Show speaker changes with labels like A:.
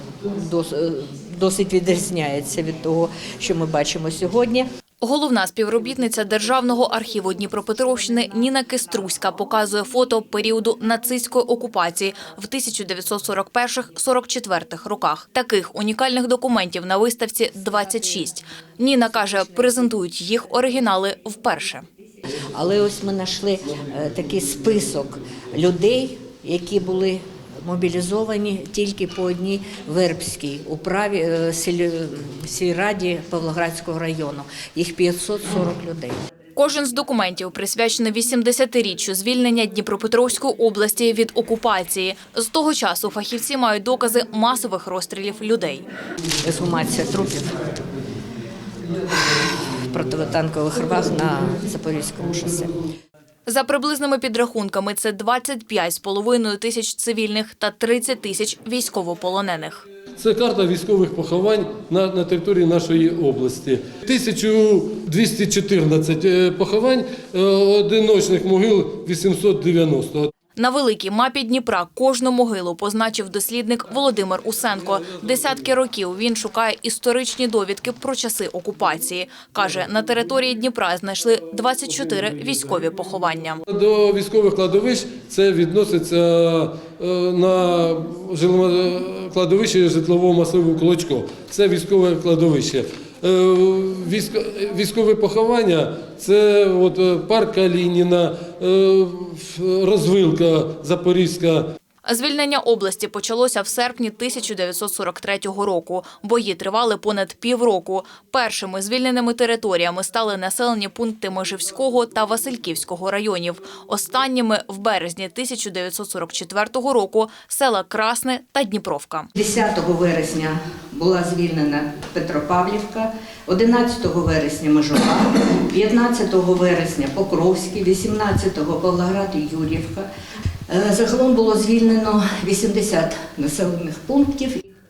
A: е, досить відрізняється від того, що ми бачимо сьогодні.
B: Головна співробітниця Державного архіву Дніпропетровщини Ніна Киструська показує фото періоду нацистської окупації в 1941-44 роках. Таких унікальних документів на виставці 26. Ніна каже, презентують їх оригінали вперше.
A: Але ось ми знайшли е, такий список людей, які були мобілізовані тільки по одній вербській управі е, сіль- сільраді Павлоградського району. Їх 540 людей.
B: Кожен з документів присвячений 80-річчю звільнення Дніпропетровської області від окупації. З того часу фахівці мають докази масових розстрілів людей.
A: Ексгумація трупів противотанкових рвах на Запорізькому шосе.
B: За приблизними підрахунками, це 25,5 тисяч цивільних та 30 тисяч військовополонених.
C: Це карта військових поховань на, на території нашої області. 1214 е, поховань, е, одиночних могил 890.
B: На великій мапі Дніпра кожну могилу позначив дослідник Володимир Усенко. Десятки років він шукає історичні довідки про часи окупації. Каже, на території Дніпра знайшли 24 військові поховання.
C: До військових кладовищ це відноситься е, на кладовище житлового масиву Клочко. Це військове кладовище. Е, Військове поховання це от е, парк Калініна, е, розвилка Запорізька.
B: Звільнення області почалося в серпні 1943 року. Бої тривали понад півроку. Першими звільненими територіями стали населені пункти Межівського та Васильківського районів. Останніми в березні 1944 року села Красне та Дніпровка.
A: 10 вересня була звільнена Петропавлівка, 11 вересня Межова, 15 вересня Покровський, 18 Павлоград і Юрівка. Е, Загалом було звільнено 80 населених пунктів.